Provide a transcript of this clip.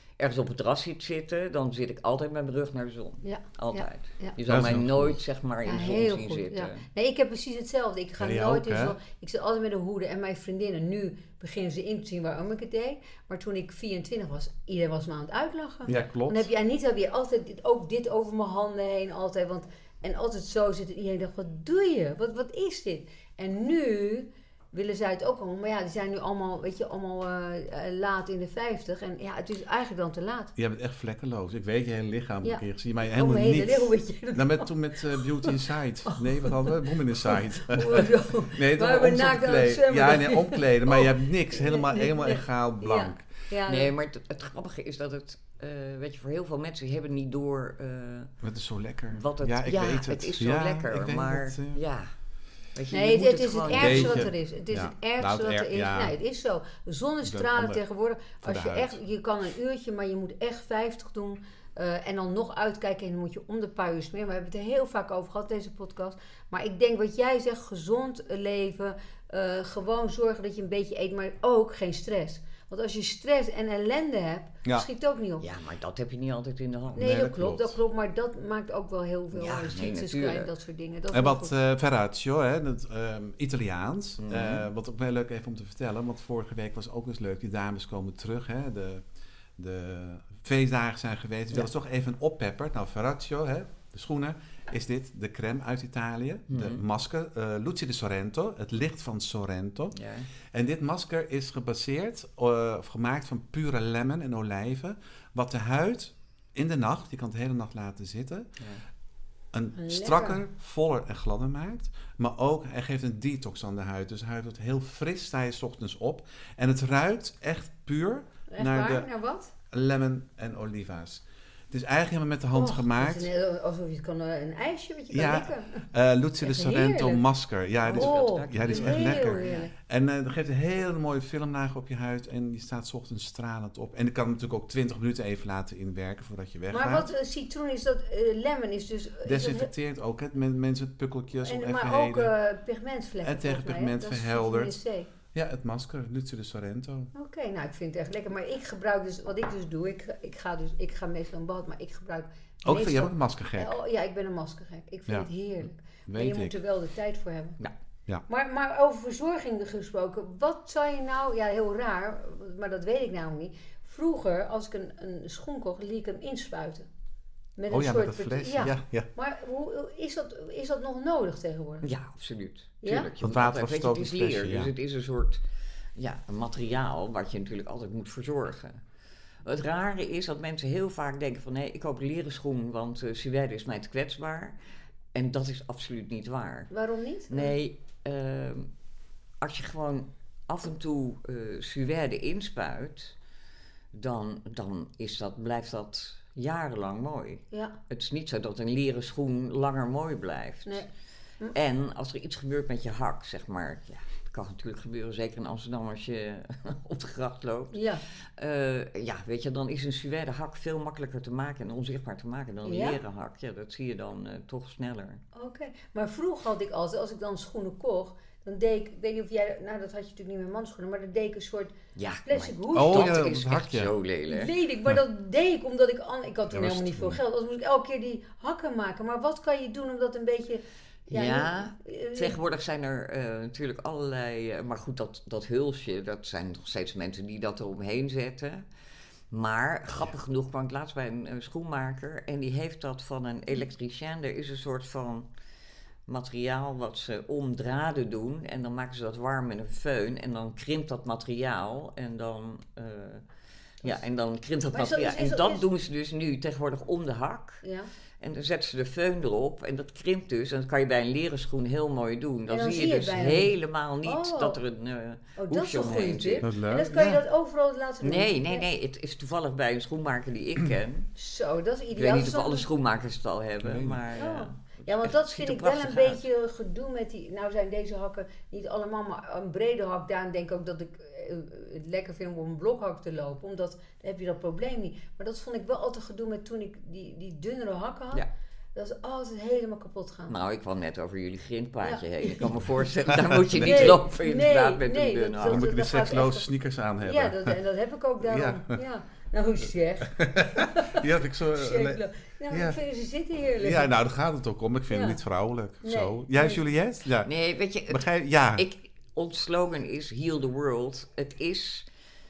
ergens op het terras ziet zitten, dan zit ik altijd met mijn rug naar de zon. Ja, Altijd. ja, ja. Je Dat zal is mij heel nooit zeg maar in Ja, de zon heel zien goed. zitten. Ja. Nee, ik heb precies hetzelfde. Ik ga Ja, jij nooit ook, in de hè? zon. Ik zit altijd met een hoede. En mijn vriendinnen, nu beginnen ze in te zien waarom ik het deed. Maar toen ik 24 was, iedereen was me aan het uitlachen. Ja, klopt. Dan heb je Anita weer altijd dit- ook dit over mijn handen heen. Altijd, want, en altijd zo zit het. Iedereen dacht, wat doe je? Wat, wat is dit? En nu willen zij het ook allemaal. Maar ja, die zijn nu allemaal, weet je, allemaal eh, eh, laat in de 50. En ja, het is eigenlijk dan te laat. Jij bent echt vlekkeloos. Ik weet je hele lichaam Ja. een keer gezien, maar je Oh, helemaal mijn hele Oh. niets. leeuw, weet je. Dat- Nou, met, toen met eh, Beauty Inside. Nee, wat hadden we? Woman Oh, Inside. Hoezo? Nee, Maar toen we we naakt aan het omkleden. zwemmen. Ja, nee, omkleden. Maar je hebt niks. Nee, Helemaal, nee, helemaal nee. egaal blank. Ja, Nee, maar het, het grappige is dat het, eh, weet je, voor heel veel mensen die hebben niet door eh, Maar het is zo lekker. wat het, ja, ik weet het. is zo Ja, ik lekker. weet Maar het, eh. ja, weet je, je Nee, het, moet het is het gewoon- ergste ergste wat Beetje. er is. Het is Ja. het ergste Nou, het wat erg- er is. ja. Nee, het is zo. Zonnestralen ander- tegenwoordig. voor Als de je, huid. echt, je kan een uurtje, maar je moet echt 50 doen. Eh, en dan nog uitkijken en dan moet je om de paar uur smeren. We hebben het er heel vaak over gehad, deze podcast. Maar ik denk wat jij zegt, gezond leven. eh, gewoon zorgen dat je een beetje eet, maar ook geen stress. Want als je stress en ellende hebt, Ja. schiet het ook niet op. Ja, maar dat heb je niet altijd in de hand. Nee, Nee, dat, dat klopt, klopt. dat klopt. Maar dat maakt ook wel heel veel Ja, ja, nee, klein, natuurlijk. dat soort dingen. Dat En is wat goed. eh Ferraccio, hè, dat ehm, Italiaans, eh, wat ook wel leuk even om te vertellen, want vorige week was ook eens leuk, die dames komen terug, hè, de, de feestdagen zijn geweest, we wilden toch even een oppepper. Nou, Ferraccio, hè, de schoenen, is dit de crème uit Italië, de Mhm. masker, eh Luci di Sorrento, het licht van Sorrento. Ja. En dit masker is gebaseerd eh, of gemaakt van pure lemon en olijven, wat de huid in de nacht, je kan het de hele nacht laten zitten, Ja. een Lekker. strakker, voller en gladder maakt. Maar ook, hij geeft een detox aan de huid. Dus de huid wordt heel fris, sta je 's ochtends op. En het ruikt echt puur Echt eh, naar waar? de- Naar wat? lemon en oliva's. Het is eigenlijk helemaal met de hand Och, gemaakt. het is net alsof je het kan, eh, een ijsje wat je kan Ja, likken. Eh Lucia de Echt Sorrento heerlijk. Masker. Ja, dit is, Oh, ja, dit is echt heel lekker. heerlijk. En eh, dat geeft een hele mooie filmlaag op je huid. En je staat 's ochtends stralend op. En ik kan hem natuurlijk ook 20 minuten even laten inwerken voordat je weggaat. Maar wat eh, citroen is dat, eh, lemon is dus... is dat- Desinfecteert ook het men- mensen pukkeltjes en, en maar evenheden. ook eh pigmentvlekken. En tegen volgens mij, hè? pigment Dat is verhelderd. vitamine C. ja, het masker, Lucio de Sorrento. Oké, nou ik vind het echt lekker. Maar ik gebruik dus, wat ik dus doe, ik, ik, ga, dus, ik ga meestal een bad, maar ik gebruik Ook meestal... van, jij bent een maskergek, Ja, oh, ja, ik ben een maskergek. Ik vind Ja. het heerlijk. maar je weet moet ik. er wel de tijd voor hebben. Ja. Ja. Maar, maar over verzorging dus gesproken, wat zou je nou, ja heel raar, maar dat weet ik namelijk niet. Vroeger, als ik een, een schoen kocht, liet ik hem inspuiten. Met Oh ja, met soort dat pet- fles. Ja. Ja. Ja, Maar hoe, is, dat, is dat nog nodig tegenwoordig? Ja, absoluut. Ja? Tuurlijk. je Dat moet water altijd- was weet het je, ook Het is een flesje, leer, dus ja. het is een soort ja, een materiaal wat je natuurlijk altijd moet verzorgen. Het rare is dat mensen heel vaak denken van... nee, ik koop een leren schoen, want eh suède is mij te kwetsbaar. En dat is absoluut niet waar. Waarom niet? Nee, ehm, als je gewoon af en toe eh suède inspuit... dan, dan is dat, blijft dat jarenlang mooi. Ja, Het is niet zo dat een leren schoen langer mooi blijft. nee. En als er iets gebeurt met je hak, zeg maar. Ja, dat kan natuurlijk gebeuren, zeker in Amsterdam als je op de gracht loopt. Ja, Eh, ja, weet je, dan is een suède hak veel makkelijker te maken en onzichtbaar te maken dan een Ja? leren hak. Ja, dat zie je dan eh, toch sneller. oké. Maar vroeger had ik altijd, als ik dan schoenen kocht, dan deed ik, ik weet niet of jij, nou dat had je natuurlijk niet met manschoenen, maar dan deed ik een soort Ja, plastic maar hoesje. Oh, dat ja, dat is echt hakje. zo lelijk. Weet ik, maar dat deed ik omdat ik an, ik had toen Ja, was helemaal niet veel toen. geld. Anders moest ik elke keer die hakken maken. Maar wat kan je doen om dat een beetje. Ja, niet- eh, Tegenwoordig zijn er eh, natuurlijk allerlei. eh, maar goed, dat, dat hulsje, dat zijn nog steeds mensen die dat eromheen zetten. Maar grappig genoeg kwam ik laatst bij een, eh, schoenmaker en die heeft dat van een elektricien. Er is een soort van materiaal wat ze om draden doen en dan maken ze dat warm met een föhn en dan krimpt dat materiaal en dan. eh, ja, en dan krimpt dat Maar is dat- materiaal. is- is en dat- dat is- doen ze dus nu tegenwoordig om de hak. ja. En dan zetten ze de föhn erop en dat krimpt dus. En dat kan je bij een leren schoen heel mooi doen. Dan, En dan zie zie je je dus het bijna niet. helemaal niet Oh. dat er een eh, Oh, dat is hoesje een goede omheen tip. zit. Dat is En leuk. dan kan Ja. je dat overal laten doen. Nee, nee, Ja. nee. Het is toevallig bij een schoenmaker die ik ken. Zo, dat is ideaal. Ik weet niet Dat of is alle dan- schoenmakers het al Nee. hebben, maar... eh, Oh. Ja, want het dat ziet vind er ik wel een prachtig uit. beetje gedoe met die. Nou zijn deze hakken niet allemaal, maar een brede hak. Daarom denk ik ook dat ik eh, het lekker vind om op een blokhak te lopen. Omdat dan heb je dat probleem niet. Maar dat vond ik wel altijd gedoe met toen ik die, die dunnere hakken had. Ja. Dat is altijd helemaal kapot gaan. Nou, ik kwam net over jullie grindpaadje Ja. heen. Ik kan me voorstellen, daar moet je Nee. niet lopen Nee, inderdaad met nee, een dunne dat- hak. Dan moet je dat de gaat seksloze echt- sneakers aan hebben. ja, dat, en dat heb ik ook daarom. Ja. Nou, zeg. Die had ik zo... Shapelook. Nou, ja. ik vind ze zitten heerlijk. Ja, nou, daar gaat het ook om. Ik vind Ja. het niet vrouwelijk. Nee. Zo. Jij, Nee. Juliette? Ja. Nee, weet je, het Begrijp Ja. Ik, ons slogan is Heal the World. Het is,